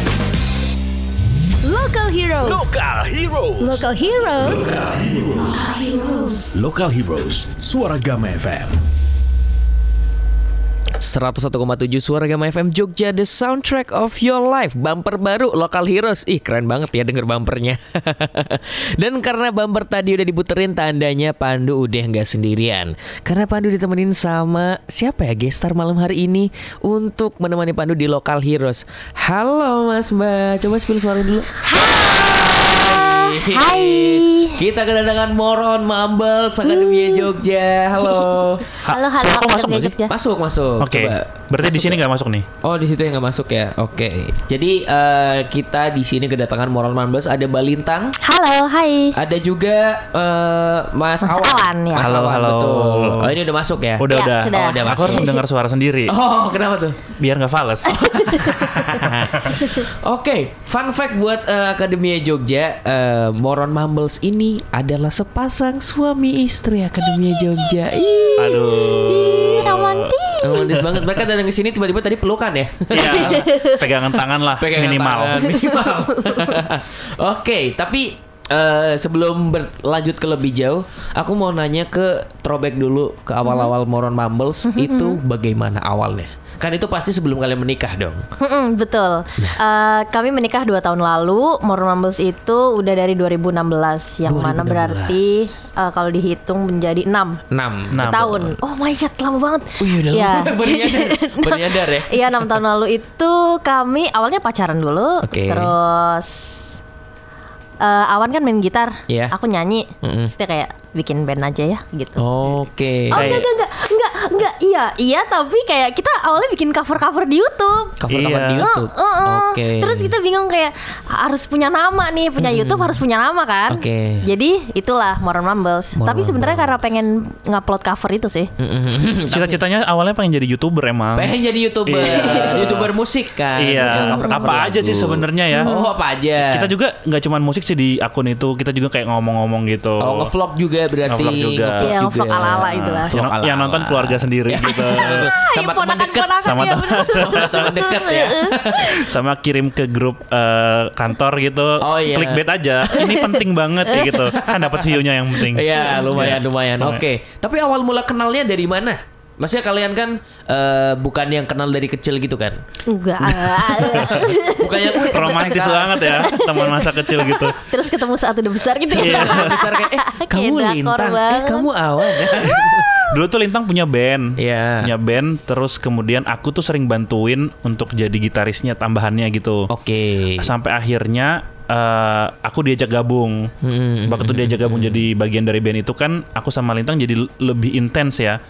Local Heroes Local Heroes Local Heroes Local Heroes Suara Gama FM 101,7 Suara Gama FM Jogja The Soundtrack of Your Life Bumper baru Local Heroes Ih keren banget ya denger bumpernya Dan karena bumper tadi udah diputerin Tandanya Pandu udah nggak sendirian Karena Pandu ditemenin sama Siapa ya gestar malam hari ini Untuk menemani Pandu di Local Heroes Halo Mas Mbak Coba spill suara dulu Hai Kita kedatangan Moron Mumble Akademia Jogja Halo Halo, halo, Suara kok masuk Akademia nggak sih? Jogja. Masuk masuk Oke, Coba. berarti di sini nggak masuk nih? Oh di situ yang nggak masuk ya. Oke. Jadi eh, kita di sini kedatangan Moral Manbus ada Balintang, Halo, hai. ada juga eh, Mas, Mas Awan. Awan, ya. Mas Halo, Awan, halo. betul. Oh ini udah masuk ya. Udah Ya, udah. sudah. Oh, udah Aku masuk. harus mendengar suara sendiri, Oh kenapa tuh? biar nggak fals. Oh. Oke, fun fact buat eh, Akademia Jogja, eh, Moron Mumbles ini adalah sepasang suami istri Akademia Jogja. Ih, Aduh. Romantis. romantis banget. Mereka datang ke sini tiba-tiba tadi pelukan ya. Iya, pegangan tangan lah Pegangan minimal. tangan, minimal. Oke, tapi eh, sebelum berlanjut ke lebih jauh, aku mau nanya ke throwback dulu ke awal-awal Mm-hmm. Moron Mumbles itu bagaimana awalnya? Kan itu pasti sebelum kalian menikah dong. Mm-mm, betul. Eh, kami menikah dua tahun lalu. More Mumbles itu udah dari 2016, yang mana 2016. berarti eh, kalau dihitung menjadi 6 6. Nah, tahun. Oh my god, lama banget. Wih, Oh udah Iya. lama. Baru nyadar. Baru nyadar ya. Iya, 6 tahun lalu itu kami awalnya pacaran dulu, Oke. terus eh, Awan kan main gitar, Iya. aku nyanyi. Mm-mm. Terus dia kayak bikin band aja ya gitu. Oke. Oh enggak, Kayak- enggak, enggak, enggak, enggak, iya, iya tapi kayak kita awalnya bikin cover-cover di Youtube Cover-cover Iya. di YouTube. Oh, oh, oh. Oke. Terus kita bingung kayak harus punya nama nih, punya YouTube harus punya nama kan. Oke. Jadi itulah Moron Mumbles. Moron Tapi sebenarnya Mumbles. karena pengen ngupload cover itu sih. Cita-citanya awalnya pengen jadi youtuber emang. Pengen jadi YouTuber. Iya. YouTuber musik kan. Yang Iya, cover-cover apa aja lagu. sih sebenarnya ya? Oh, apa aja? Kita juga nggak cuman musik sih di akun itu, kita juga kayak ngomong-ngomong gitu. Oh, nge-vlog juga berarti. Nge-vlog juga. Nge-vlog Iya, nge-vlog juga. ala-ala itu lah. Yang- Vlog Ya. yang ala-ala. nonton keluarga sendiri gitu. sama Iya, teman dekat ponakan-ponakan, sama iya, teman- bener. sama teman dekat ya sama kirim ke grup eh, kantor gitu Oh, iya. clickbait aja ini penting banget ya gitu kan dapat view-nya yang penting Iya Nah. lumayan lumayan oke tapi awal mula kenalnya dari mana maksudnya kalian kan eh, bukan yang kenal dari kecil gitu kan Enggak. bukan yang romantis banget ya teman masa kecil gitu Terus ketemu saat udah besar gitu Iya. besar kayak eh Kayak kamu drakor lintang eh banget. kamu awan ya?" dulu tuh Lintang punya band Iya. punya band terus kemudian aku tuh sering bantuin untuk jadi gitarisnya tambahannya gitu oke sampai akhirnya eh, aku diajak gabung Hmm. waktu diajak gabung jadi bagian dari band itu kan aku sama Lintang jadi l- lebih intens ya